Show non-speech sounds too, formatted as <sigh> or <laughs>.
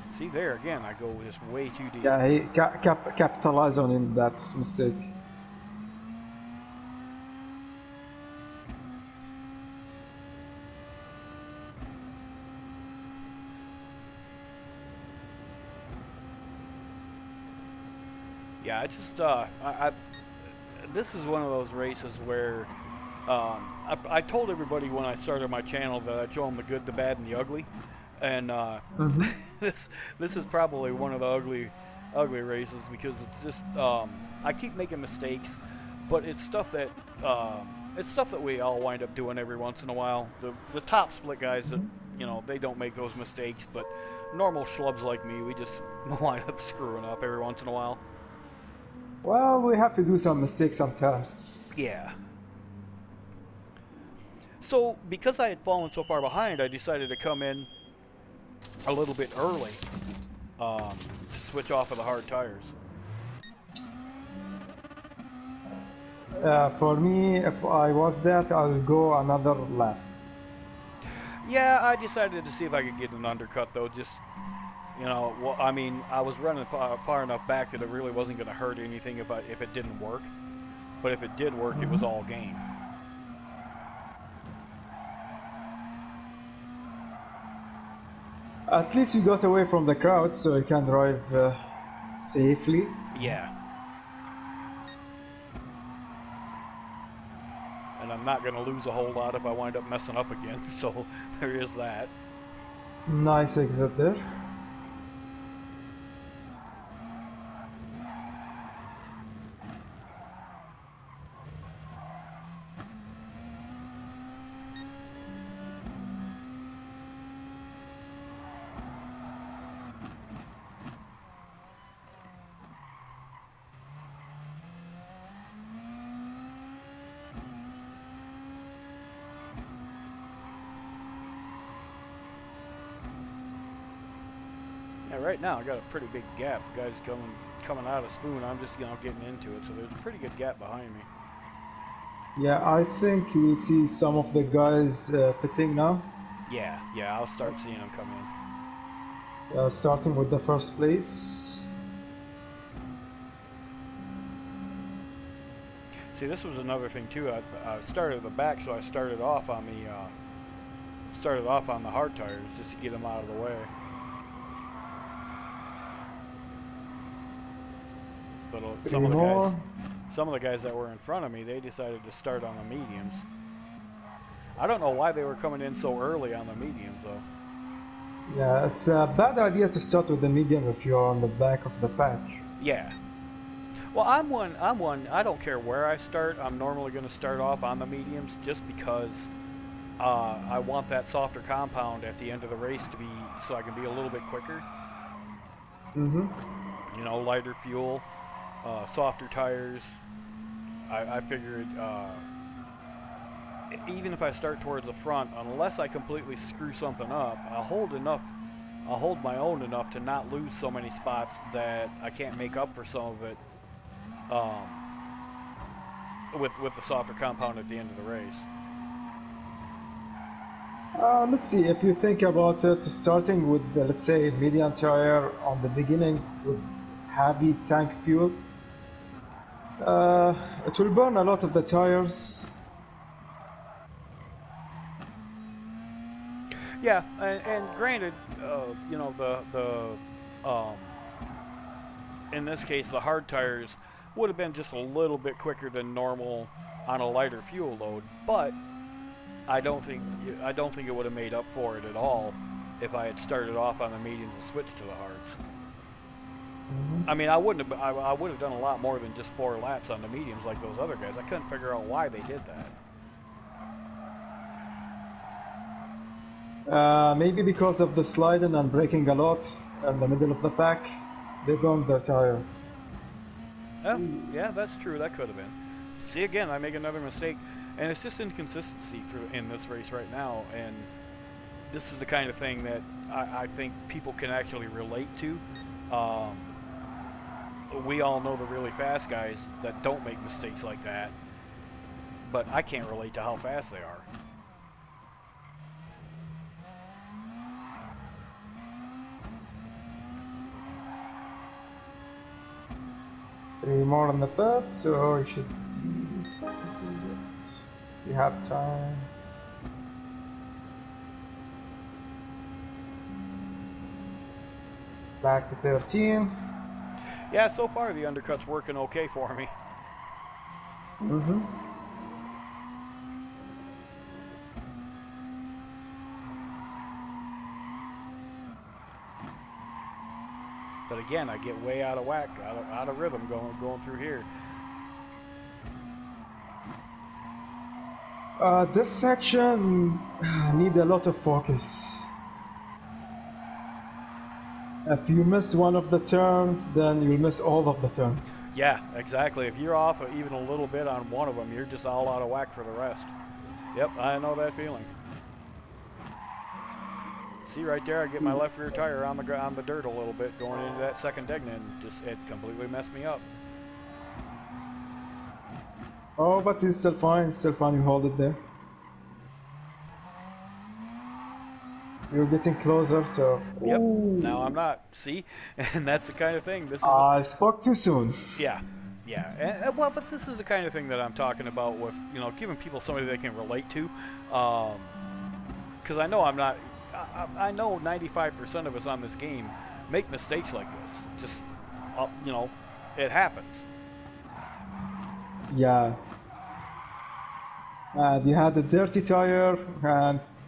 See there again, I go just way too deep. Yeah, he ca- cap- capitalized on in that mistake. Yeah, I just uh, I, I this is one of those races where um, I, I told everybody when I started my channel that I'd show them the good, the bad, and the ugly, and uh, Mhm. <laughs> this this is probably one of the ugly ugly races because it's just um, I keep making mistakes, but it's stuff that uh, it's stuff that we all wind up doing every once in a while. The the top split guys that you know they don't make those mistakes, but normal schlubs like me, we just <laughs> wind up screwing up every once in a while. Well, we have to do some mistakes sometimes. Yeah. So, because I had fallen so far behind, I decided to come in a little bit early um, to switch off of the hard tires. Uh, for me, if I was that, I'll go another lap. Yeah, I decided to see if I could get an undercut, though. Just, you know, well, I mean, I was running far, far enough back that it really wasn't going to hurt anything if I, if it didn't work. But if it did work, it was all game. At least you got away from the crowd, so you can drive uh, safely. Yeah. And I'm not going to lose a whole lot if I wind up messing up again, <laughs> so there is that. Nice exit there. Right now I got a pretty big gap. Guys coming coming out of Spoon, I'm just you know getting into it, so there's a pretty good gap behind me. Yeah, I think we see some of the guys uh, pitting now. Yeah, yeah, I'll start seeing them come in. Uh, starting with the first place. See, this was another thing too. I, I started at the back, so I started off on the uh, started off on the hard tires just to get them out of the way. But uh, some of the guys, some of the guys that were in front of me, they decided to start on the mediums. I don't know why they were coming in so early on the mediums though. Yeah, it's a bad idea to start with the medium if you're on the back of the pack. Yeah. Well, I'm one. I'm one. I don't care where I start. I'm normally going to start off on the mediums just because uh, I want that softer compound at the end of the race to be so I can be a little bit quicker. Mm-hmm. You know, lighter fuel, uh, softer tires. I, I figured uh, even if I start towards the front, unless I completely screw something up, I'll hold enough. I'll hold my own enough to not lose so many spots that I can't make up for some of it um, with with the softer compound at the end of the race. Uh, let's see, if you think about it, starting with, let's say, medium tire on the beginning with heavy tank fuel, uh, it will burn a lot of the tires. Yeah, and, and granted, uh, you know the the um, in this case the hard tires would have been just a little bit quicker than normal on a lighter fuel load, but I don't think I don't think it would have made up for it at all if I had started off on the mediums and switched to the hards. I mean, I wouldn't have. I, I would have done a lot more than just four laps on the mediums like those other guys. I couldn't figure out why they did that. Uh, maybe because of the sliding and braking a lot in the middle of the pack, they burned their tire. Yeah, yeah, that's true. That could have been. See again, I make another mistake, and it's just inconsistency for in this race right now. And this is the kind of thing that I, I think people can actually relate to. Um, we all know the really fast guys that don't make mistakes like that, but I can't relate to how fast they are. Three more on the pit, so you should. You have time. Back to 13. Yeah, so far the undercut's working okay for me. Mm-hmm. But again, I get way out of whack, out of, out of rhythm going going through here. Uh, this section <sighs> need a lot of focus. If you miss one of the turns, then you'll miss all of the turns. Yeah, exactly. If you're off even a little bit on one of them, you're just all out of whack for the rest. Yep, I know that feeling. See right there, I get my left rear tire on the on the dirt a little bit going into that second Degner, and just it completely messed me up. Oh, but it's still fine, still fine, you hold it there. You're getting closer, so... Yep. Ooh. Now I'm not. See, <laughs> and that's the kind of thing. This is I spoke too soon. Yeah, yeah. And, and- well, but this is the kind of thing that I'm talking about with you know giving people somebody they can relate to, because I know I'm not. I, I I know 95% of us on this game make mistakes like this. Just uh, you know, it happens. Yeah. And you had a dirty tire, and